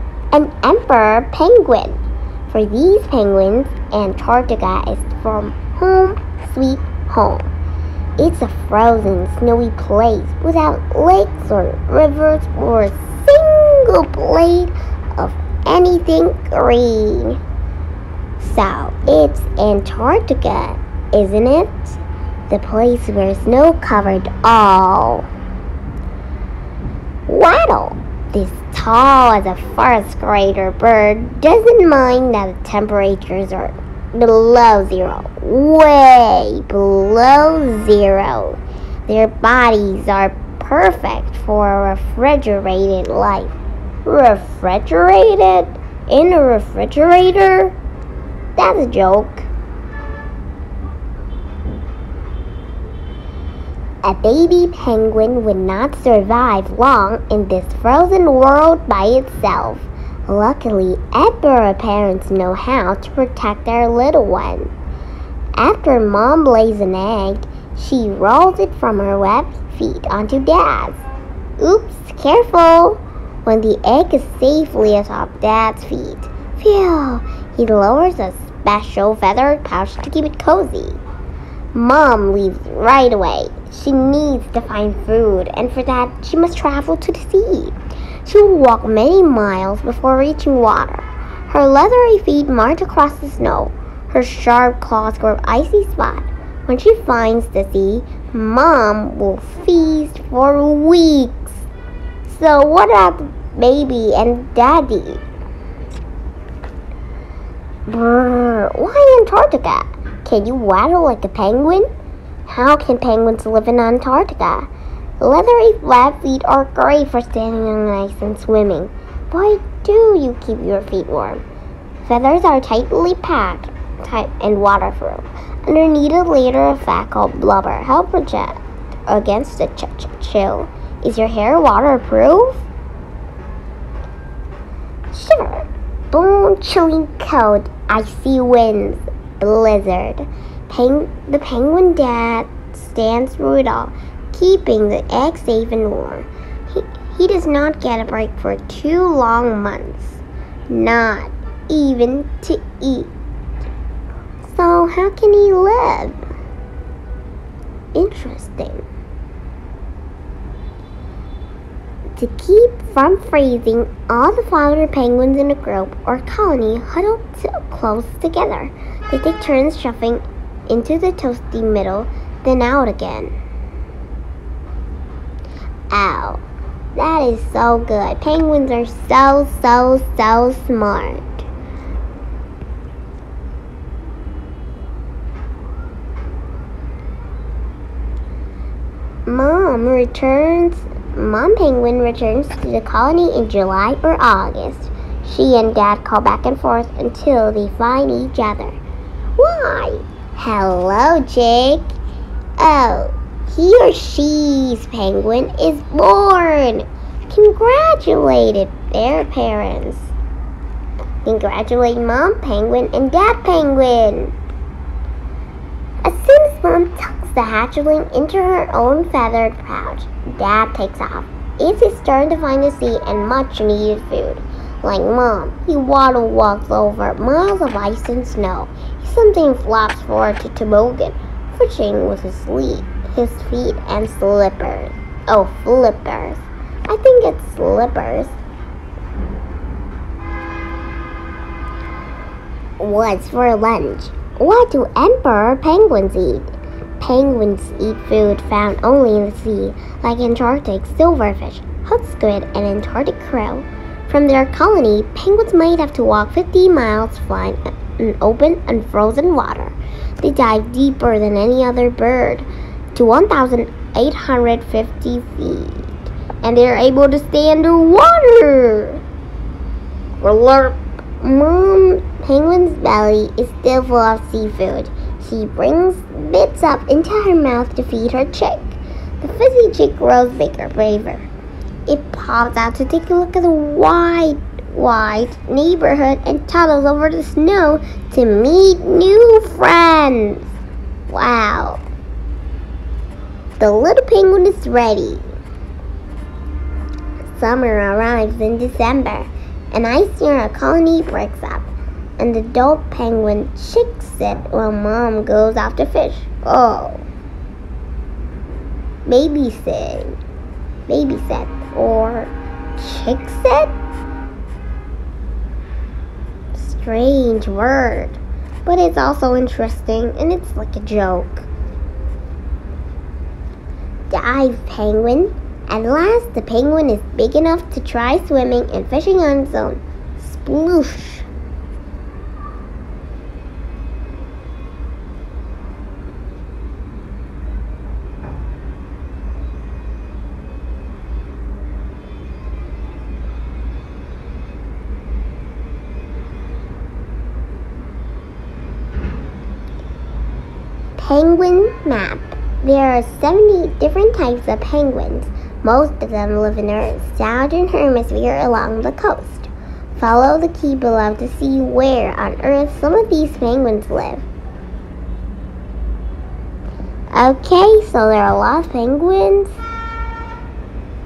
An Emperor Penguin For these penguins, Antarctica is from home sweet home. It's a frozen, snowy place without lakes or rivers or a single blade of anything green. So, it's Antarctica, isn't it? The place where snow covered all. Waddle, this tall as a first grader bird, doesn't mind that the temperatures are below zero, way below zero. Their bodies are perfect for a refrigerated life. Refrigerated? In a refrigerator? That's a joke. A baby penguin would not survive long in this frozen world by itself. Luckily, emperor parents know how to protect their little one. After mom lays an egg, she rolls it from her webbed feet onto dad's. Oops, careful! When the egg is safely atop dad's feet, phew, he lowers a special feathered pouch to keep it cozy. Mom leaves right away. She needs to find food, and for that, she must travel to the sea. She will walk many miles before reaching water. Her leathery feet march across the snow. Her sharp claws grab icy spot. When she finds the sea, Mom will feast for weeks. So what about baby and daddy? Brr, why Antarctica? Can you waddle like a penguin? How can penguins live in Antarctica? Leathery flat feet are great for standing on ice and swimming. Why do you keep your feet warm? Feathers are tightly packed tight and waterproof. Underneath a layer of fat called blubber help protect against the ch- ch- chill. Is your hair waterproof? Sure. Bone chilling cold, icy winds, blizzard. Peng- the penguin dad stands through it all, keeping the egg safe and warm. He, he does not get a break for two long months, not even to eat. So, how can he live? Interesting. To keep from freezing, all the flounder penguins in a group or colony huddle close together. They take turns shoving into the toasty middle, then out again. Ow. That is so good. Penguins are so, so, so smart. Mom returns. Mom penguin returns to the colony in July or August. She and Dad call back and forth until they find each other. Why? Hello, Jake. Oh, he or she's penguin is born. Congratulated their parents. Congratulate Mom Penguin and Dad Penguin. As soon as Mom the hatchling into her own feathered pouch, Dad takes off. His turn to find the sea and much needed food. Like Mom, he waddle walks over miles of ice and snow. He sometimes flops forward to toboggan, fishing with his, sleep, his feet and slippers. Oh, flippers. I think it's slippers. What's for lunch? What do emperor penguins eat? Penguins eat food found only in the sea, like Antarctic silverfish, hook squid, and Antarctic krill. From their colony, penguins might have to walk 50 miles flying in open and frozen water. They dive deeper than any other bird, to 1,850 feet, and they are able to stay underwater. Mom Penguin's belly is still full of seafood. She brings bits up into her mouth to feed her chick. The fuzzy chick grows bigger, braver. It pops out to take a look at the wide wide neighborhood and toddles over the snow to meet new friends. Wow. The little penguin is ready. Summer arrives in December, and ice near a colony breaks up, and the adult penguin chicks it while mom goes to fish. Oh. Babysitting. Babysit or chicks it? Strange word, but it's also interesting and it's like a joke. Dive penguin. At last, the penguin is big enough to try swimming and fishing on its own. Sploosh! Penguin map. There are 70 different types of penguins. Most of them live in the southern hemisphere along the coast. Follow the key below to see where on Earth some of these penguins live. Okay, so there are a lot of penguins.